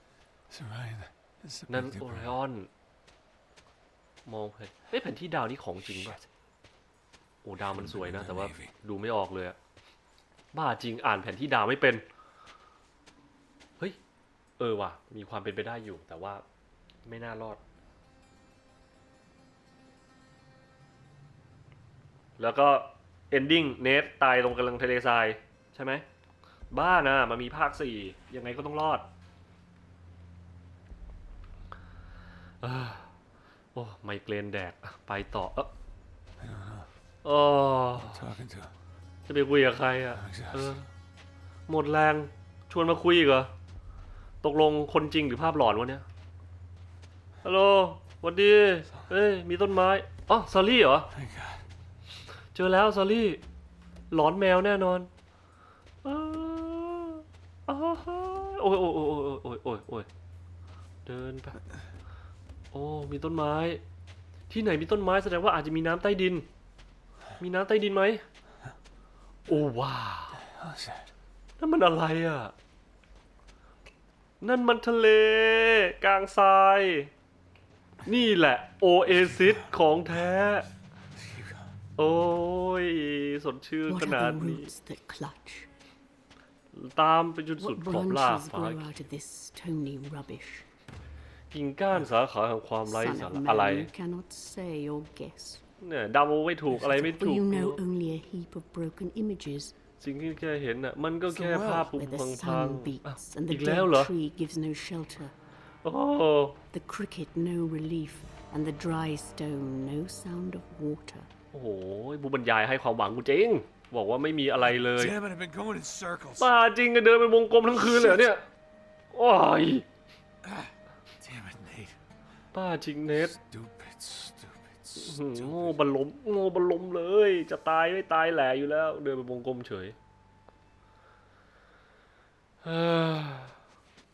is Orion? Is the นั่น big โอ dipper? ไรออนมองแผนเอ้ยแผนที่ดาวนี่ของจริงป่ะโอ้ดาวมันสวยนะ แต่ว่าดูไม่ออกเลยอะบ้าจริงอ่านแผนที่ดาวไม่เป็น เฮ้ย เออว่ะ มีความเป็นไปได้อยู่ แต่ว่าไม่น่ารอด แล้วก็ ending เนทตายลงกำลังทะเลทราย ใช่ไหม บ้านะมันมีภาคสี่ยังไงก็ต้องรอดเอ้อโอ้ไมเกรนแดกอะไปต่อเออ I don't know. โอ้ Talking to. จะไปคุยกับใครอะ Exactly. เออหมดแรง ชวนมาคุยอีกเหรอ ตกลงคนจริงหรือภาพหลอนวะเนี่ยฮัลโหลสวัสดี เอ้ย มีต้นไม้อ๋อซอรี่เหรอ Thank God. เจอแล้วซอรี่หลอนแมวแน่นอนอ้าอ้าโอ้ยโอ้ยโอ้ยโอ้ยโอ้ยโอ้ยเดินไปโอ้มีต้นไม้ ที่ไหนมีต้นไม้แสดงว่าอาจจะมีน้ำใต้ดิน มีน้ำใต้ดินไหมโอ้ว้าวนั่นมันอะไรอะ นั่นมันทะเล กลางทราย นี่แหละ โอเอซิสของแท้ โอ้ยสดชื่น What are the roots that clutch? What branches grow out of this stony rubbish? กิ่งก้านสาขาแห่งความไร้ Son สา of ระอะไร man, you cannot say or guess. เนี่ยเดาไม่ถูกอะไรไม่ For ถูก you know only a heap of broken images. สิ่งที่แกเห็นน่ะมันก็ world where the sun beats and the dead tree gives no shelter. Oh. The cricket no relief and the dry stone no sound of water. โอ้โหผู้บรรยายให้ความหวังกูจริง บอกว่าไม่มีอะไรเลย Damn it, I've been going in circles. บ้าจริงอะเดินเป็นวงกลมทั้งคืนเลยเหรอเนี่ย โอ้ย Damn it, Nate. บ้าจริงเนท Stupid, stupid, หืม stupid. โง่บรรลมโง่บรรลมเลย จะตายไม่ตายแหล่อยู่แล้ว เดินเป็นวงกลมเฉยเฮ้อ